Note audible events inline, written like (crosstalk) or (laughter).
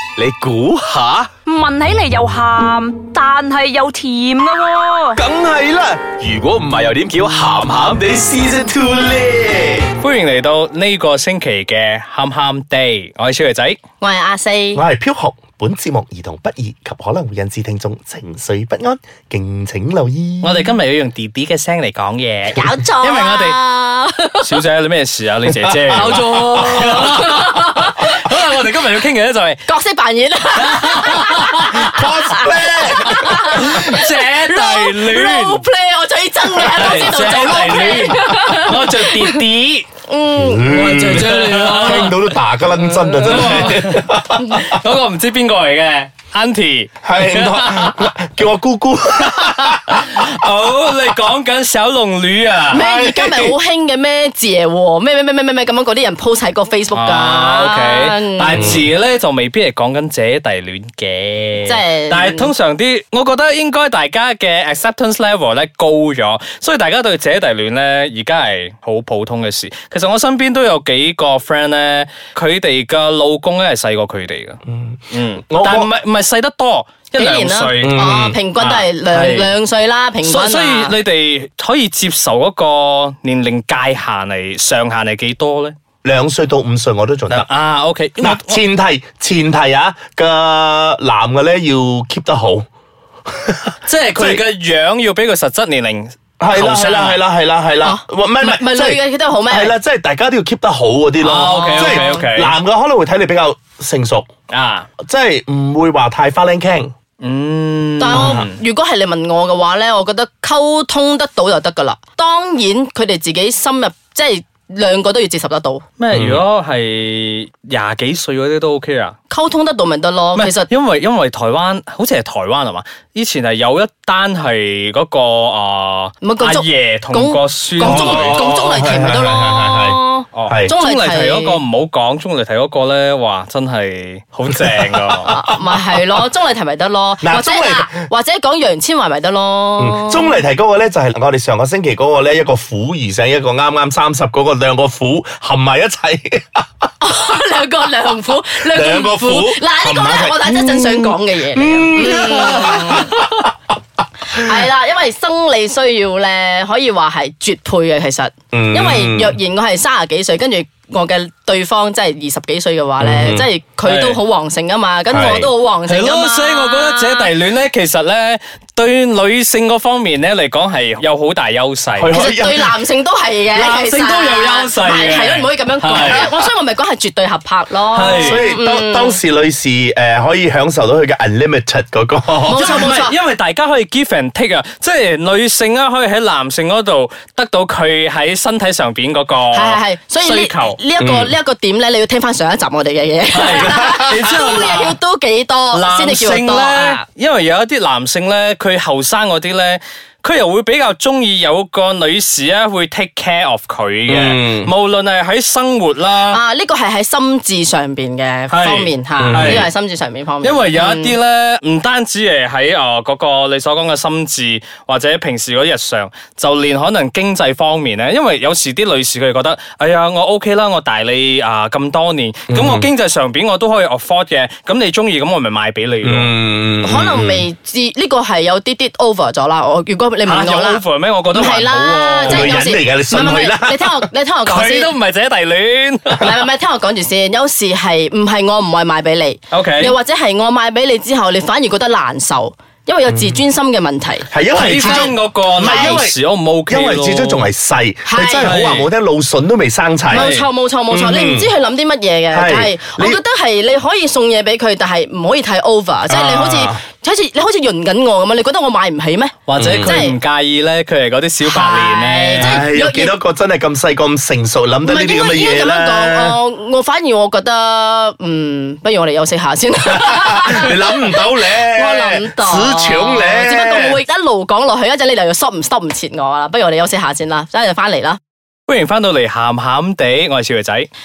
你估下，聞起嚟又鹹，但係又甜噶喎、梗係啦。如果唔係，又點叫鹹鹹地 Season Two 咧？歡迎嚟到呢個星期嘅咸咸地，我係小肥仔。我係阿四，我係飄紅，本節目兒童不宜及可能會引致聽眾情緒不安，敬請留意。我哋今日要用 D D 嘅聲嚟講嘢，搞啊錯，因為我哋哋小姐你咩事啊？你姐姐 (laughs) 搞好錯啦，我哋今日要傾嘅咧就係角色扮演，啊姐弟 (laughs) role 戀， play 我最憎你喺我知道做 role play，戀，我着 D D，嗯我係最憎你啦，聽到都打個冷震啊，真係嗰個唔知邊個嚟嘅 Auntie。係 (laughs) 我叫我姑姑，好，你講緊小龍女啊？咩而家咪好興嘅咩姐喎，咩咩咩咩咩咩咁樣嗰啲人 post 喺個 Facebook 嗯啊，OK，噶，但係字咧就未必係講緊姐弟戀嘅，即係但係通常啲，我覺得應該大家嘅 acceptance level 咧高咗，所以大家對姐弟戀咧而家係好普通嘅事。其實我身邊都有幾個 friend 咧，佢哋嘅老公咧係細過佢哋嘅，嗯，我但係唔係唔係細得多一幾兩年啦歲。哦，平均都係啊兩係兩歲啦，平均所啊所以你哋可以接受嗰個年齡界限係上限係幾多咧？兩歲到五歲我都仲得。啊，OK，我嗱，前提前提啊，個男嘅咧要 keep 得好，即係佢嘅樣要俾佢實質年齡係啦後係生啦係啦係啦係啦啊，唔係唔係唔係即係女嘅 keep 得好咩係啦，即係大家都要 keep 得好嗰啲啊咯， ，OK，即 OK，OK 係男嘅可能會睇你比較成熟，啊，即係唔會話太花靚傾。嗯，但係我如果係你問我嘅話咧，我覺得溝通得到就得噶啦。當然佢哋自己深入，即係兩個都要接受得到，咩？如果係廿幾歲嗰啲都 OK 啊？溝通得到咪得咯。其實因為因為台灣好似係台灣係嘛？以前係有一單係嗰個啊唔係講阿中爺同講個孫講中女哦講中嚟提咪得係係係係咯。哦係鐘鍾麗緹麗緹嗰個唔好講，鐘麗緹嗰個咧，哇，真係好正 (laughs) 噶！啊咪係咯，中麗提咪得咯，嗱或者鍾麗嗯啊或者講楊千嬅咪得咯。中嚟提嗰個咧就係我哋上個星期嗰個咧，一個苦而醒，一個啱啱三十嗰個兩個苦含埋一齊， (laughs) 兩個良婦，兩兩個個婦婦。嗱，呢個咧同埋係我等一陣想講嘅嘢嚟嘅。嗯 (laughs) 係啦，因為生理需要咧，可以話係絕配嘅。其實，嗯因為若然我係三十幾歲，跟住我嘅對方即係二十幾歲嘅話咧，即係佢都好旺盛噶嘛，跟住我都好旺盛係噶嘛。咯，所以我覺得姐弟戀咧，其實咧對女性嗰方面咧嚟講係有好大優勢。係其實對男性都係嘅，哦男性都有優勢嘅係咯，唔可以咁係樣講。我所以我咪講係絕對合拍咯。係所以當當時女士誒可以享受到佢嘅 unlimited 嗰 (laughs) 個，冇錯唔冇錯係，。因為大家可以 give and take 啊，即係女性咧可以喺男性嗰度得到佢喺身體上邊嗰係係係，個所以呢需求。嗯呢一個呢一個點咧，你要聽翻上一集我哋嘅嘢，係，然之都嘢要後都幾多先男至叫性多咧啊？，因為有一啲男性咧，佢後生嗰啲咧。佢又會比較中意有個女士咧，會 take care of 佢嘅，嗯無論係喺生活啦，啊，呢個係喺心智上邊嘅係方面嚇，嗯呢個係心智上面方 (laughs) 面。因為有一啲咧，唔單止係喺誒嗰個你所講嘅心智，或者平時嗰日常，就連可能經濟方面咧，因為有時啲女士佢哋覺得，哎呀，我 OK 啦，我大你啊咁多年，嗯咁我經濟上邊我都可以 afford 嘅，咁你中意咁我咪買俾你咯。嗯可能未知呢個係有啲啲 over 咗啦。我如果你嚇問有我啦， offer 咩？我覺得唔係還好啦，喎即係女有人時嚟㗎你信唔係唔係佢啦你聽我你聽我講佢先都。唔係姐弟戀。唔係唔係，聽我講住先。有時係唔係我唔係買俾你 OK 又或者係我買俾你之後，你反而覺得難受，因為有自尊心嘅問題。係因為 (laughs) 睇始翻終嗰個係因女為士 O 唔 O K 因為始終仲係細，你真係好話冇聽，老筍都未生齊。冇錯冇錯冇錯，你唔知佢諗啲乜嘢嘅，嗯係但係我你覺得係你可以送嘢俾佢，但係唔可以太啊 over，即係你好似好似你好似潤緊我咁樣，啊你覺得我買唔起咩？或者佢唔嗯介意咧，佢係嗰啲小白臉係咧。唉，有幾多個真係咁細個咁成熟諗唔得呢係啲咁應該嘅應該嘢咁樣講，咧？我我反而我覺得，嗯，不如我哋休息下先。你諗唔到咧， (laughs) 我諗到，死搶咧，只不過我會一路講落去，一陣你就要 stop 唔 stop 唔切我啦。不如我哋休息下先啦，一陣翻嚟啦。歡迎翻到嚟咸咸地，我係小肥仔。